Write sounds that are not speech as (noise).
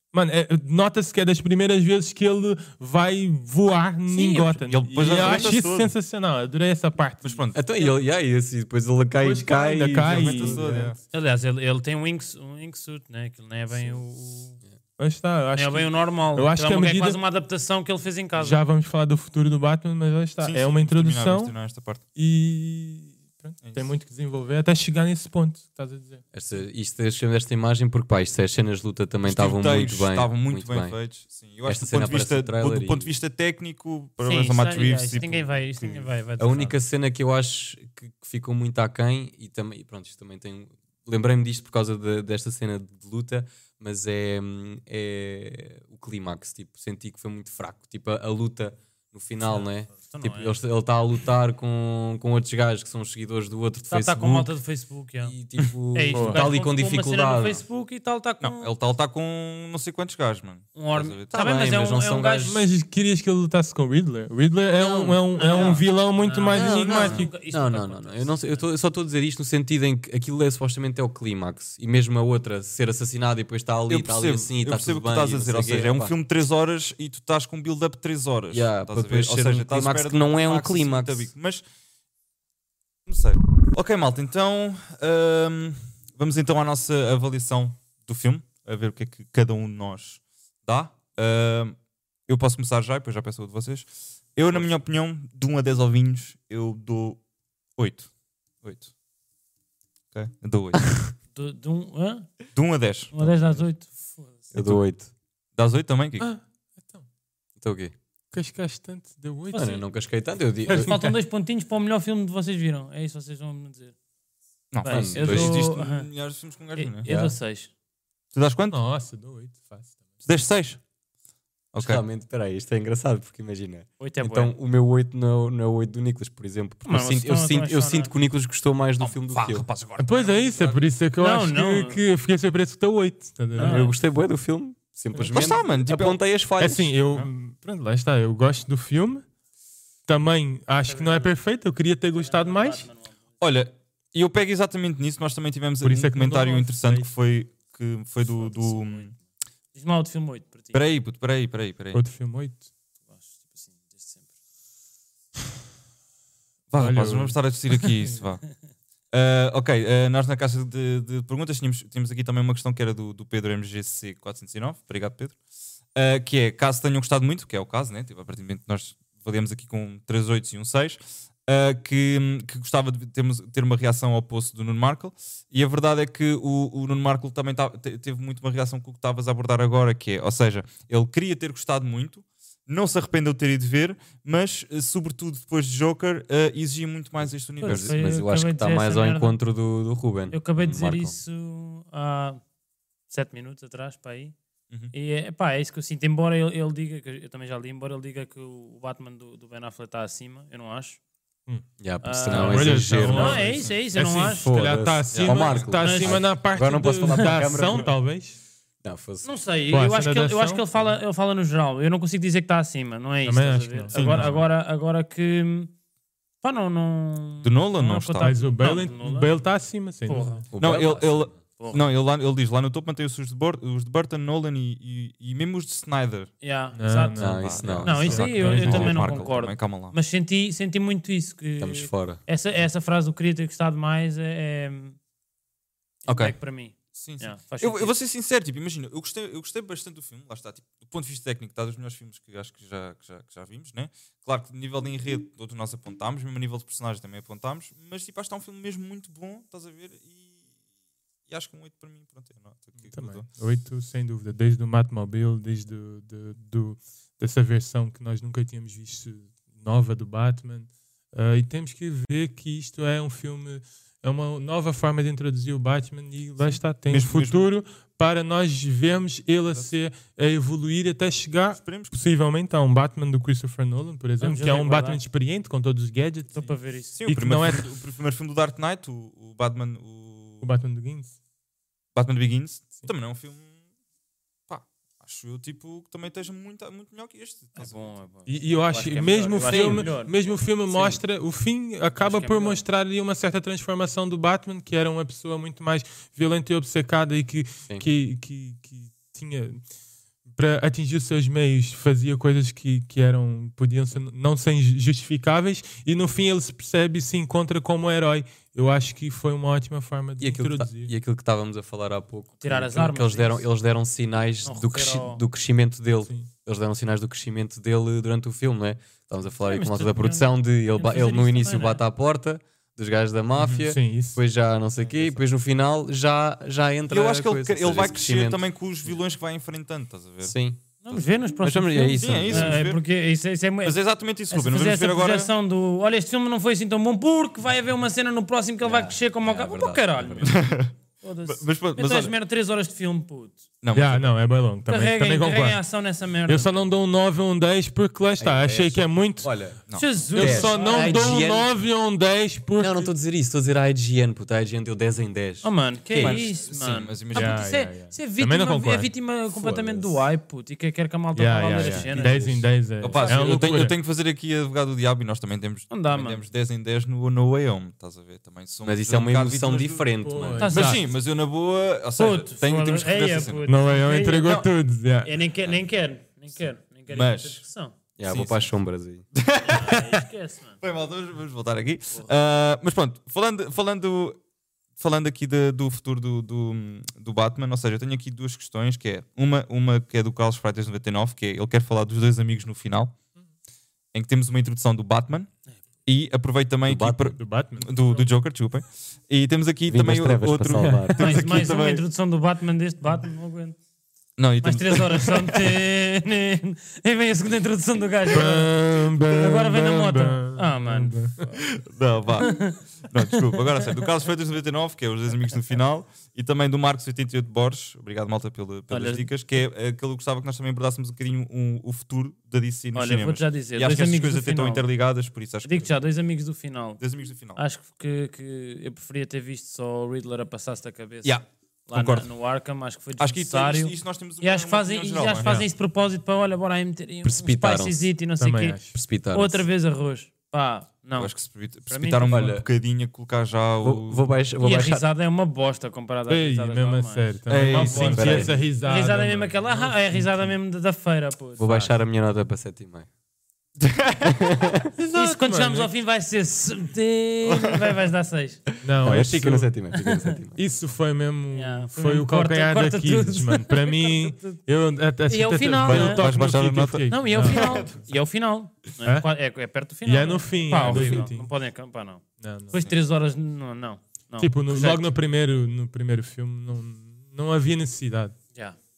Mano, é- nota-se que é das primeiras vezes que ele vai voar em Gotham. ele depois E eu arrebenta-se acho isso todo. sensacional, adorei essa parte. Mas pronto. Então, e ele, yeah, e assim, depois ele cai, Depois cai, ainda e- cai. Aguenta-se todo, é. é. Aliás, ele, ele tem um wingsuit, um wingsuit, né? Aquilo não é bem o. Mas tá, eu Não acho é bem o que normal. eu acho Aquilo que a é uma- é medida- quase uma adaptação que ele fez em casa. já vamos falar do futuro do Batman, mas lá está. Sim, é sim, uma vamos terminar, introdução vamos terminar esta parte. e pronto, É tem isso. muito que desenvolver até chegar nesse ponto que estás a dizer. Esta, isto, eu chamo desta imagem porque, pá, isto, é, as cenas de luta também Os estavam tiroteios muito bem. Estavam muito, bem, feitos. Sim, eu acho Esta que do ponto, cena de vista, aparece no do trailer ponto de e- vista técnico, para Sim, o Matt isso, Reeves. isso tipo, ninguém vai, isso que- ninguém vai. vai A dizer única cena que eu acho que, que ficou muito aquém, e também, e pronto, isto também tem. um, Lembrei-me disto por causa de- desta cena de luta, mas é, hum, é o clímax. Tipo, senti que foi muito fraco. Tipo, a, a luta no final, não é? Então não Tipo, é. ele está- ele está a lutar com, com outros gajos que são os seguidores do outro de Está Facebook. Tá, com malta do Facebook, yeah. E tipo, (laughs) É isto, o está gajo ali com colocou uma cena no dificuldade. Facebook e tal, está com Não, ele está tá com não sei quantos gajos, mano. um Estás orme. a ver? Está bem, mas é mas um, não é são um gajo. Mas querias que ele lutasse com o Riddler? Riddler é, um, é, um, é um vilão muito mais não, não. enigmático. Isto Não, nunca não, não, não. acontece. Eu, não sei- eu tô- eu só estou a dizer isto no sentido em que aquilo é supostamente é o clímax e mesmo a outra ser assassinada e depois está ali, Eu está ali percebo, assim, eu está percebo tudo o que tu bem. estás a e não dizer. sei Ou quê, seja, é um pá. filme de 3 horas e tu estás com um build-up de 3 horas. Yeah, Estás para a ver? depois Ou ser seja, um estás à clímax espera que não de- é um ah, que se clímax. sinta bico. Mas. Não sei. Ok, malta, então. hum, vamos então à nossa avaliação do filme, a ver o que é que cada um de nós dá. Hum, eu posso começar já e depois já peço o de vocês. Eu, na minha opinião, de 1 a 10 ovinhos, eu dou 8. 8. Ok? Eu dou (laughs) 8. De, de um, hã? de 1 a 10. Uma 10 às 8. Eu dou 8. Dás 8 também, Kiko? Ah, então. Então o quê? Cascaste tanto, deu 8. Mano, eu não casquei tanto. Eu digo. Faltam dois pontinhos para o melhor filme de vocês viram. É isso que vocês vão me dizer. Não, Bem, faz- eu dois dou- disto Aham. melhores filmes com gajo, Eu, não é? eu Yeah. dou 6. Tu dás quanto? Nossa, deu 8, fácil. Deste 6? Ok. Realmente, peraí, isto é engraçado porque imagina. 8 é então bom. o meu 8 não, não é o 8 do Nicolas, por exemplo. Porque Mas eu vocês sinto, eu, estão a sinto, eu transar, sinto que o Nicolas gostou mais do Não, filme do vá, que eu. rapaz, agora. Pois é isso, é por isso é que eu Não, acho não. Que, que fiquei surpreso que deu 8. tá a ver? Ah. Eu gostei bem do filme. Simplesmente Lá está, mano, tipo, apontei as É falhas. assim, eu. Ah. Pronto, lá está. Eu gosto do filme. Também acho que não é perfeito. Eu queria ter gostado mais. Olha, e eu pego exatamente nisso. Nós também tivemos Por um isso é que não dou comentário nove, interessante sei. que foi, que foi do. do... Diz mal de filme 8 para ti. Peraí, puto, peraí, peraí, peraí. Outro filme 8. Acho, tipo assim, desde sempre. Vá, Olha, rapaz, eu- vamos estar a discutir aqui isso, vá. Ah, ok, ah, nós na caixa de, de perguntas tínhamos, tínhamos aqui também uma questão que era do, do Pedro MGC409, obrigado Pedro, Ah, que é, caso tenham gostado muito, que é o caso, né? Tipo, a partir do momento que nós avaliamos aqui com 3 8 e um 6, ah, que, que gostava de termos, ter uma reação ao posto do Nuno Markle, e a verdade é que o, o Nuno Markle também tá- te- teve muito uma reação com o que estavas a abordar agora, que é, ou seja, ele queria ter gostado muito, não se arrependeu de ter ido ver, mas eh, sobretudo depois de Joker eh, exigia muito mais este Mas, universo. Foi- mas eu acho que acabei de está dizer mais essa ao merda. encontro do, do Ruben. Eu acabei de dizer Marco. isso há 7 minutos atrás, para aí. Uhum. E é, pá, é isso que eu sinto. Embora ele, ele diga, que eu também já li, embora ele diga que o Batman do, do Ben Affleck está acima, eu não acho. Yeah, porque Ah, senão é olha, exagero. então, mano. Não, é isso, é isso, eu não assim, acho. Se calhar está Foda-se. acima, Ó, Marco, tá acima ai, na parte agora não posso de- falar para a da câmara, ação, não. talvez. Não, fosse- Não sei, Pô, eu, a acho cena que ele, da eu acho que ação- ele fala, ele fala no geral. Eu não consigo dizer que está acima, não é isso? Também estás acho a que ver? não. Sim, agora, não. agora, agora que. Pá, não. não... De Nolan não é Tá. está. contado. Mas o Bale Não, não o Bale está acima, sim. Porra. o assim, Não, Bale ele, está ele, acima. Porra. não ele, lá- ele diz lá no topo mantém-se os de, Bor- os de Burton, Nolan e, e, e mesmo os de Snyder. Yeah, Não, exato. assim, Não, Ah, isso não. Não, isso aí eu- eu Markle também não concordo. também, calma lá. Mas senti, senti muito isso. Que Estamos fora. essa, essa frase do queria ter gostado mais é. é Ok. é que para mim. Sim, sim. Yeah, faz Eu, eu sentido. vou ser sincero, tipo, imagina, eu gostei, eu gostei bastante do filme, lá está, tipo, do ponto de vista técnico, está dos melhores filmes que acho que já, que já, que já vimos, né? Claro que, nível de enredo, todos nós apontámos, mesmo a nível de personagem também apontámos, mas tipo, acho que está um filme mesmo muito bom, estás a ver? E, e acho que um 8 para mim, pronto, é nota. que- que eu Também. dou. Oito, sem dúvida. Desde o Batmobile, desde o, de- do, dessa versão que nós nunca tínhamos visto, nova do Batman. Ah, e temos que ver que isto é um filme, é uma nova forma de introduzir o Batman e lá está, tem um Mesmo- futuro para nós vermos ele a, ser, a evoluir até chegar, Esperemos que possivelmente, a um Batman do Christopher Nolan, por exemplo, Vamos que é um aguardar. Batman experiente com todos os gadgets. Estou para ver isso. sim, e o que primeiro, não é- filme, do- o primeiro filme do Dark Knight, o, o Batman, o, O Batman do Guinness. Batman Begins, também não é um filme. Pá, acho eu tipo que também esteja muito, muito melhor que este. É estás a ver? bom, é bom. E, e eu acho, acho que que é melhor, mesmo, eu o acho que é filme, melhor. mesmo o filme mostra, o fim acaba Acho que é por melhor. mostrar ali uma certa transformação do Batman, que era uma pessoa muito mais violenta e obcecada e que, que, que, que tinha para atingir os seus meios fazia coisas que, que eram podiam ser não ser justificáveis e no fim ele se percebe e se encontra como um herói. Eu acho que foi uma ótima forma de E aquilo, que tá- introduzir. e aquilo que estávamos a falar há pouco. que- Tirar as que armas, Eles deram, isso. eles deram sinais Não do, reter cresci- ao- do crescimento dele. Sim. Eles deram sinais do crescimento dele durante o filme, não é? Estávamos a falar É, aí com mas a malta tu- da produção de ele, Podemos ba- fazer ele no isso início também, não é? bate à porta dos gajos da máfia, Sim, isso. depois já não sei o quê, e depois no final já, já entra. eu acho a que ele, coisa, ele ou seja, vai esse crescer crescimento. também com os vilões que vai enfrentando, estás a ver? Sim. Vamos ver nos Mas próximos vamos, é filmes. isso. Sim, é isso. Ah, é vamos ver. porque isso, isso é, mu- Mas é exatamente isso, essa, Ruben. Não fazer vamos essa ver agora. projeção do olha, este filme não foi assim tão bom porque vai haver uma cena no próximo que ele vai crescer como ao Yeah, cabo. é Pô, verdade, caralho. é meu. (laughs) Foda-se. Mas pronto, mas Então és olha, merda 3 horas de filme, puto. não, mas- Yeah, não, é bem longo. Também, Carreguem, também carreguem a concordo. ação nessa merda. Eu só não dou um 9 ou um 10 porque lá está. Ei, achei dez. que é muito. Olha, não. Jesus. Eu só não A dou um IGN 9 ou um 10 porque. não, não estou a dizer isso, estou a dizer a IGN, puta, a IGN deu 10 em 10. Oh mano, que é Mas, isso, sim, mano? mas imagina- Ah, puto, isso, Yeah, é, yeah, isso é yeah. Também não vítima, é concordo. vítima completamente do Foda-se. hype, puto, e quer, quer que a malta Yeah, vá lá yeah, ver as cenas. yeah. 10 em 10 é. Opa, é uma eu, tenho, eu loucura. tenho que fazer aqui advogado do diabo e nós também temos, Não dá, também mano. temos 10 em 10 no No Way Home, estás a ver? Também somos Mas isso é um uma bocado emoção vítimas do- diferente, Pô, mano. é. Tá Mas certo. sim, mas eu na boa, ou seja, Puto, tenho, temos que foda-se. é rever Eia, essa cena. puto. Não, eu Eia, entregou não. tudo. yeah. Eu nem quero, nem quero, nem quero, nem quero Mas- (laughs) essa discussão. Yeah, Sim, vou para as sombras aí. Ah, Esquece, mano. Bem, malta, vamos, vamos voltar aqui. Ah, mas pronto, falando, falando, falando aqui de- do futuro do, do, do Batman, ou seja, eu tenho aqui duas questões, que é uma, uma que é do Carlos Freitas 99, que é ele quer falar dos dois amigos no final, em que temos uma introdução do Batman e aproveito também Do aqui Batman. para- Do Batman. do, do Joker, desculpem. E temos aqui Tipo Vim também das trevas outro. para salvar. temos Mais, aqui mais uma também- introdução do Batman deste Batman, não aguento. Não, e Mais temos, 3 horas só meter. (laughs) Aí vem a segunda introdução do gajo. Agora vem na moto. Ah, mano. Não, vá. Não, desculpa, agora sei. Do Carlos Freitas 99, que é os dois amigos no final, e também do Marcos 88 Borges, obrigado malta pela- pelas Olha- dicas, que é aquele que gostava que nós também abordássemos um bocadinho um- o futuro da DC nos Olha, cinemas. vou-te já dizer. e acho Dois que essas amigos coisas do até estão final. interligadas, por isso acho que. Digo já, dois amigos do final. Dois amigos no final. Acho que, que eu preferia ter visto só o Riddler a passar-se da cabeça Yeah, lá na, concordo. no Arkham. Acho que foi Acho que isso, é desnecessário. isto nós temos e acho que fazem, e acho que fazem isso de propósito para, olha, bora aí meter um Precipitaram-se. spicyzito e não sei o Também quê. acho. Precipitar. Outra vez arroz. Pá, não. Acho que se precipita- Para mim, precipitaram um olha, bocadinho a colocar já Vou, o. vou, baix- vou e a baixar. risada é uma bosta comparada às Ei, risadas mesmo a normais. sério. Ei, também. Mal sim, senti peraí. essa A risada. risada é mesmo mano. aquela, ah, é a risada mesmo da, da feira, pô. Vou baixar a minha nota para 7,5. Isso quando chegarmos ao fim vai ser certinho, vai, vais dar 6. Não, Não, é eu isso- fico no 7,5. fica no (laughs) 7,5. Isso foi mesmo. Yeah, foi foi mesmo o corta- calcanhar corta da Kids, tudo. mano. (laughs) Para mim, eu até E é o final, né? Vais baixar a nota? Não, e é o final. E é o final. não É, Hã? Qua- é, é perto do final. E é não no fim, Pá, é no horrível. fim. Não podem acampar, não. Não, não. Depois de 3 horas, não. não, não. Tipo, no- Rejeito. logo no primeiro, no primeiro filme, não, não havia necessidade. Já.